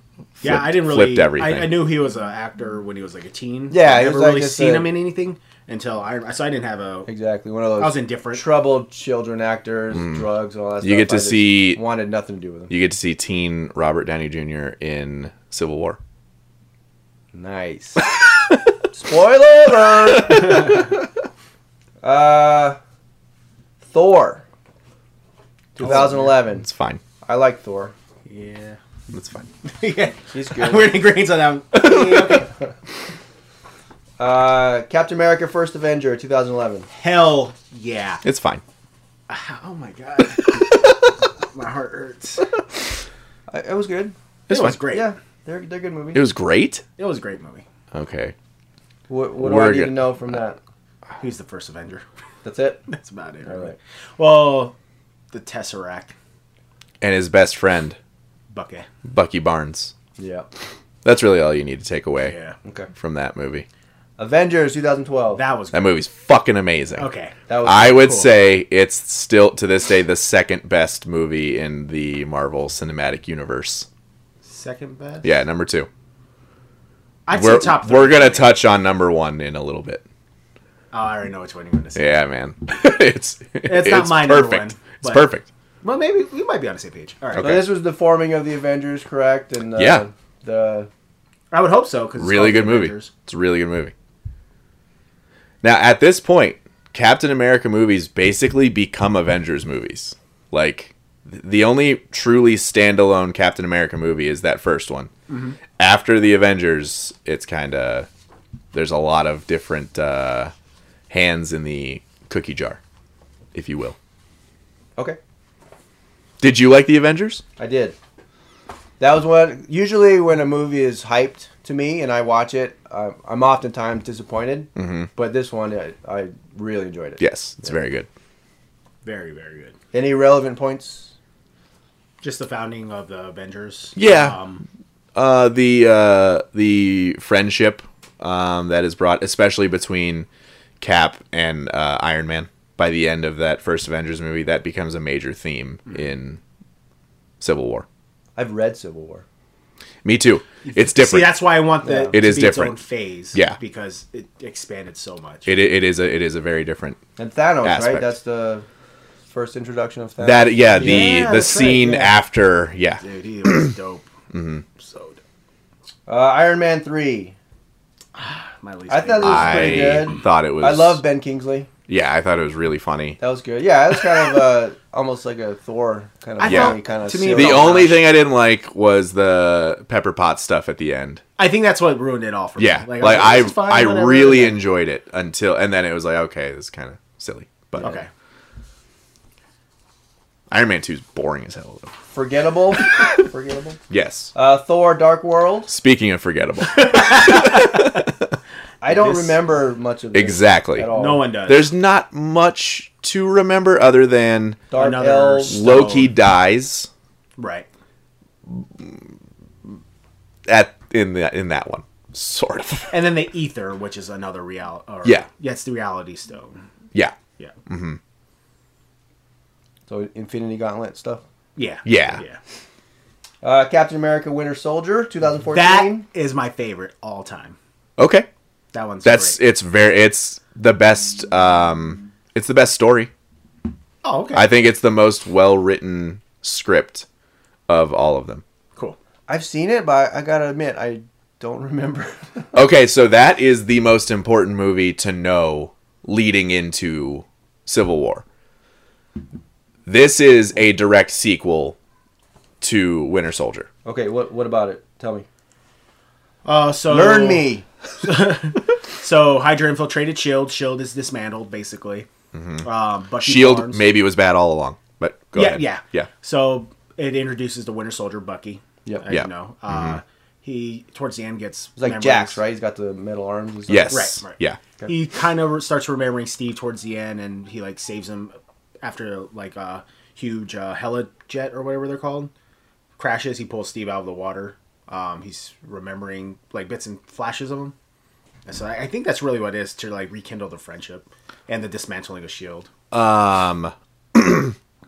flipped- I didn't really. flipped everything. I, I knew he was an actor when he was like a teen. Yeah, I he never was like really just seen a- him in anything until Iron. So I didn't have a. Exactly, one of those I was indifferent. troubled children actors, drugs, and all Mm. that. You stuff. get to I just see- wanted nothing to do with him. you get to see teen Robert Downey Jr. in Civil War. Nice. Spoiler alert. uh, Thor. 2011. Oh, It's fine. I like Thor. Yeah. It's fine. yeah. He's good. We're in agreement on that. one. Uh, Captain America: First Avenger, 2011. Hell yeah. It's fine. Oh my god. my heart hurts. It I, it was good. It's was fine. great. Yeah, they're they're good movies. It was great. It was a great movie. Okay. What, what do We're I need good. to know from that? He's the first Avenger. That's it. That's about it. All Really. right. Well, the Tesseract. and his best friend Bucky. Bucky Barnes. Yeah. That's really all you need to take away Yeah. Okay. from that movie. Avengers 2012. That was That movie's fucking amazing. okay. That was I would Cool. say it's still to this day the second best movie in the Marvel Cinematic Universe. Second best. Yeah, number two. I'd We're, say top. we're three. gonna touch on number one in a little bit. Oh, I already know which one you're gonna say. Yeah, man. it's It's not my number perfect. one, it's but- perfect. Well, maybe we might be on the same page. All right. Okay. So this was the forming of the Avengers, correct? And uh, Yeah. The I would hope so. Cause it's Really called The good movie. Avengers. It's a really good movie. Now at this point, Captain America movies basically become Avengers movies. Like th- the only truly standalone Captain America movie is that first one. After the Avengers, it's kind of there's a lot of different uh, hands in the cookie jar, if you will. okay, Did you like the Avengers? I did. That was when usually when a movie is hyped to me and I watch it, uh, I'm oftentimes disappointed. Mm-hmm. But this one, I, I really enjoyed it. Yes, it's very good. Very, very good. Any relevant points? Just the founding of the Avengers. Yeah. Um, Uh, the uh, the friendship um, that is brought, especially between Cap and uh, Iron Man, by the end of that first Avengers movie, that becomes a major theme Hmm. in Civil War. I've read Civil War. Me too. It's see, different. that's why I want the Yeah. It to is be its different. own phase. Yeah. Because it expanded so much. It, it is a it is a very different And Thanos, Aspect. right? That's the first introduction of Thanos. that yeah the Yeah, the that's scene right, yeah. after yeah Dude, he was dope. Mm-hmm. So dope. uh, Iron Man three. My least. I thought favorite. it was pretty I good. thought it was I love Ben Kingsley. yeah I thought it was really funny. That was good. Yeah, it was kind of uh, almost like a Thor kind of I Yeah. funny kind of. to me, silly. The felt only rushed. thing I didn't like was the Pepper Pot stuff at the end. I think that's what ruined it all for Yeah, me. like, was I "This is fine, I whatever." really Yeah. enjoyed it until and then it was like okay, this is kind of silly. But Okay. Iron Man Two is boring as hell. Though. forgettable. forgettable. Yes. Uh, Thor: Dark World. Speaking of forgettable, I don't This- remember much of this exactly. at all. No one does. There's not much to remember other than Dark Another Elves. Stone. Loki dies right. at in the in that one, sort of. And then the ether, which is another real. Or, Yeah. Mm-hmm. Yeah, it's the reality stone. Yeah. Yeah. So Infinity Gauntlet stuff. Yeah. Yeah. Yeah. Uh, Captain America: Winter Soldier, 2014. That is my favorite all time. Okay. That one's That's great. it's very it's the best um it's the best story. Oh, okay. I think it's the most well written script of all of them. cool. I've seen it, but I gotta admit, I don't remember. Okay, so that is the most important movie to know leading into Civil War. This is a direct sequel to Winter Soldier. okay, what what about it? Tell me. Uh, so Learn me. So Hydra infiltrated Shield. Shield is dismantled basically. Mm-hmm. Um, Bucky Shield Barnes- E maybe was bad all along, but go yeah, ahead. yeah, yeah. So it introduces the Winter Soldier, Bucky. Yep. Mm-hmm. as Yeah. You know, uh, he towards the end gets It's like memories. Jax, right? He's got the metal arms. And stuff. Yes. Right, right. Yeah. He kind of starts remembering Steve towards the end, and he like saves him after like a huge uh, heli jet or whatever they're called crashes. He pulls Steve out of the water. Um, he's remembering like bits and flashes of him. And so I, I think that's really what it is to like rekindle the friendship and the dismantling of Shield.